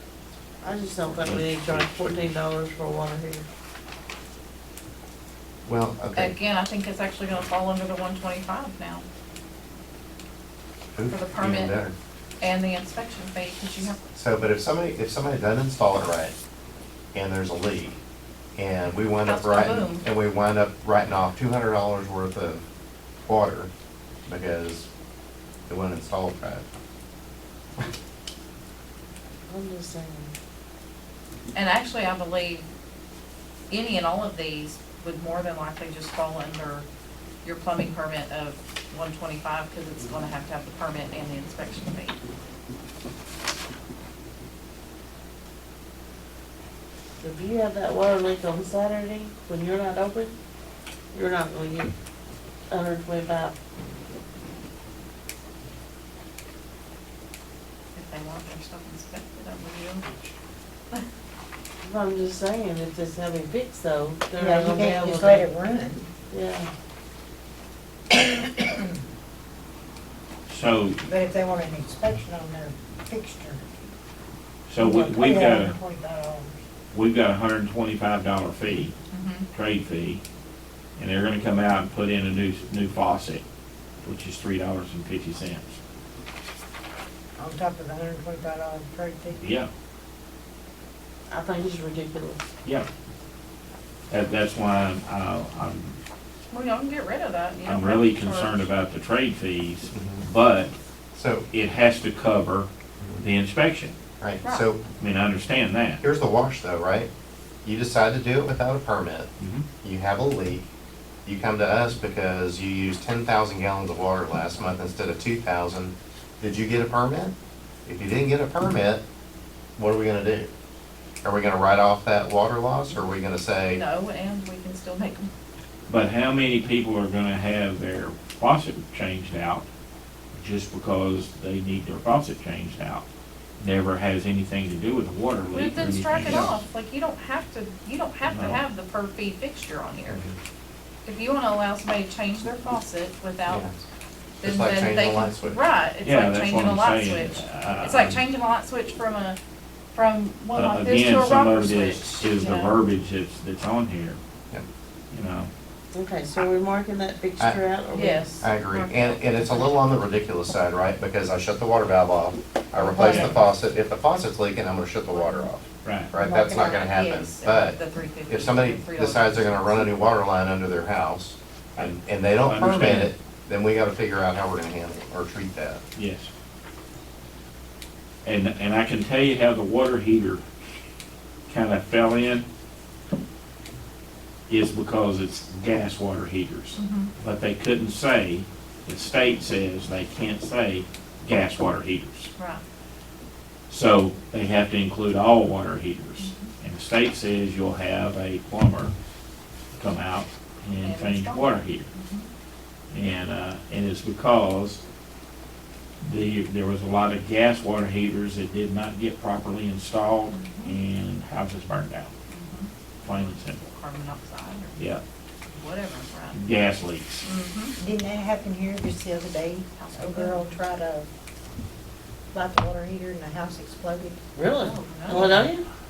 I just don't think we need to charge fourteen dollars for water heater. Well, I think, Again, I think it's actually gonna fall under the one twenty-five now, ooh, for the even permit. better. and the inspection fee, because you have, So, but if somebody, if somebody doesn't install it right, and there's a leak, and we wind up That's writing, kaboom. and we wind up writing off two hundred dollars worth of water because it wasn't installed right. I'm just saying. and actually, I believe any and all of these would more than likely just fall under your plumbing permit of one twenty-five, because it's gonna have to have the permit and the inspection fee. If you have that water leak on Saturday, when you're not open, you're not gonna get hundred and twenty-five. If they want their stuff inspected, I believe. I'm just saying, if it's having fixed though, they're Yeah, not you gonna be can't able just let to. it run. Yeah, So, But if they want an inspection on their fixture. so we- we've got, a- $125. we've got a hundred and twenty-five dollar fee, Mhm. trade fee, and they're gonna come out and put in a new, new faucet, which is three dollars and fifty cents. on top of the hundred and twenty-five dollar trade fee. Yeah, I think it's ridiculous. yeah. That, that's why I'm, uh, I'm, Well, y'all can get rid of that, you don't I'm have really to charge. concerned about the trade fees, but So, it has to cover the inspection. right, so I mean, I understand that. here's the wash though, right? You decide to do it without a permit, Mhm. you have a leak, you come to us because you used ten thousand gallons of water last month instead of two thousand, did you get a permit? If you didn't get a permit, what are we gonna do? Are we gonna write off that water loss, or are we gonna say, No, and we can still make them, But how many people are gonna have their faucet changed out just because they need their faucet changed out? Never has anything to do with the water leak. but or then anything strike it else. off, like, you don't have to, you don't have to No. have the per fee fixture on here. If you wanna allow somebody to change their faucet without, Yeah. then It's like then changing they a light can- switch. right, it's Yeah, like that's what changing a I'm light saying. switch. Uh, It's like changing a light switch from a, from one uh, like this to Again, a some rocker of it switch. is, is you the know? verbiage that's, that's on here. Yep. You know, Okay, so we're marking that fixture out? or we- Yes. I agree, and, and it's a little on the ridiculous side, right, because I shut the water valve off, I replace the Yeah. faucet, if the faucet's leaking, I'm gonna shut the water off, right. right, that's not gonna happen, Yes, but the 350, if somebody the $3 decides they're gonna run a new water line under their house, and, and they don't I permit understand. it, then we gotta figure out how we're gonna handle it or treat that. Yes. And, and I can tell you how the water heater kind of fell in is because it's gas water heaters. Mhm. But they couldn't say, the state says they can't say gas water heaters. Right, So they have to include all water heaters. And the state says you'll have a plumber come out and And change install. water heater. Mm-hmm. And, uh, and it's because the, there was a lot of gas water heaters that did not get properly installed Mm-hmm. and houses burned down. Plain and simple. carbon monoxide or Yeah, whatever, right? gas leaks. Mhm. Didn't that happen here just the other day? A girl tried to light the water heater and the house exploded. Really? Oh, no. Well, don't you?